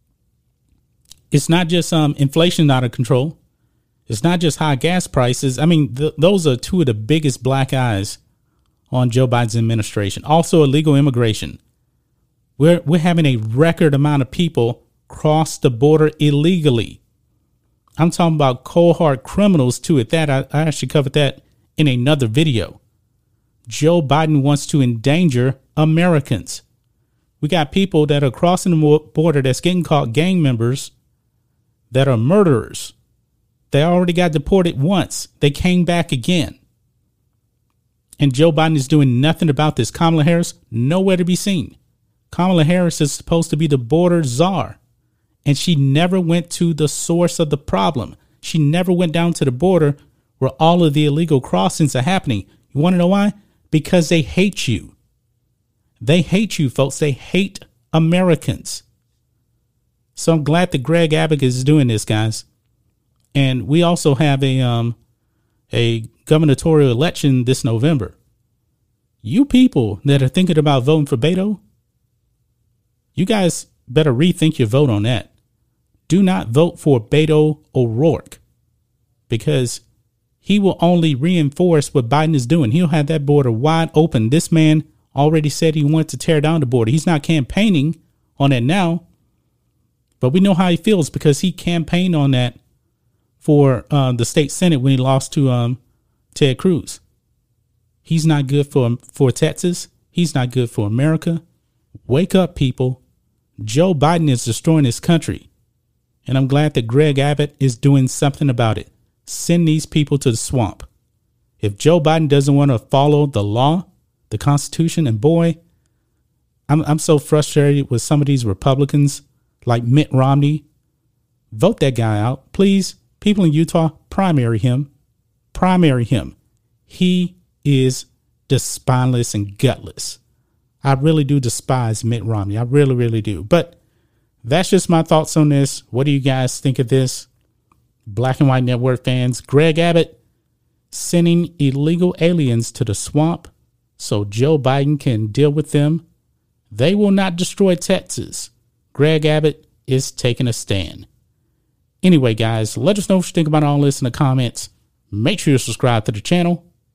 it's not just um, inflation out of control. It's not just high gas prices. I mean, th- those are two of the biggest black eyes on Joe Biden's administration. Also, illegal immigration. We're, we're having a record amount of people cross the border illegally. I'm talking about cold hard criminals too. At that, I, I actually covered that in another video. Joe Biden wants to endanger Americans. We got people that are crossing the border that's getting caught gang members that are murderers. They already got deported once. They came back again. And Joe Biden is doing nothing about this. Kamala Harris, nowhere to be seen. Kamala Harris is supposed to be the border czar, and she never went to the source of the problem. She never went down to the border where all of the illegal crossings are happening. You want to know why? Because they hate you. They hate you, folks. They hate Americans. So I'm glad that Greg Abbott is doing this, guys. And we also have a um, a gubernatorial election this November. You people that are thinking about voting for Beto, you guys better rethink your vote on that. Do not vote for Beto O'Rourke because he will only reinforce what Biden is doing. He'll have that border wide open. This man already said he wants to tear down the border. He's not campaigning on it now, but we know how he feels because he campaigned on that for uh, the state senate when he lost to um, Ted Cruz. He's not good for for Texas. He's not good for America. Wake up, people. Joe Biden is destroying this country. And I'm glad that Greg Abbott is doing something about it. Send these people to the swamp. If Joe Biden doesn't want to follow the law, the Constitution, and boy, I'm, I'm so frustrated with some of these Republicans like Mitt Romney. Vote that guy out, please. People in Utah, primary him. Primary him. He is just spineless and gutless. I really do despise Mitt Romney. I really, really do. But that's just my thoughts on this. What do you guys think of this? Black and White Network fans, Greg Abbott sending illegal aliens to the swamp so Joe Biden can deal with them. They will not destroy Texas. Greg Abbott is taking a stand. Anyway, guys, let us know what you think about all this in the comments. Make sure you subscribe to the channel,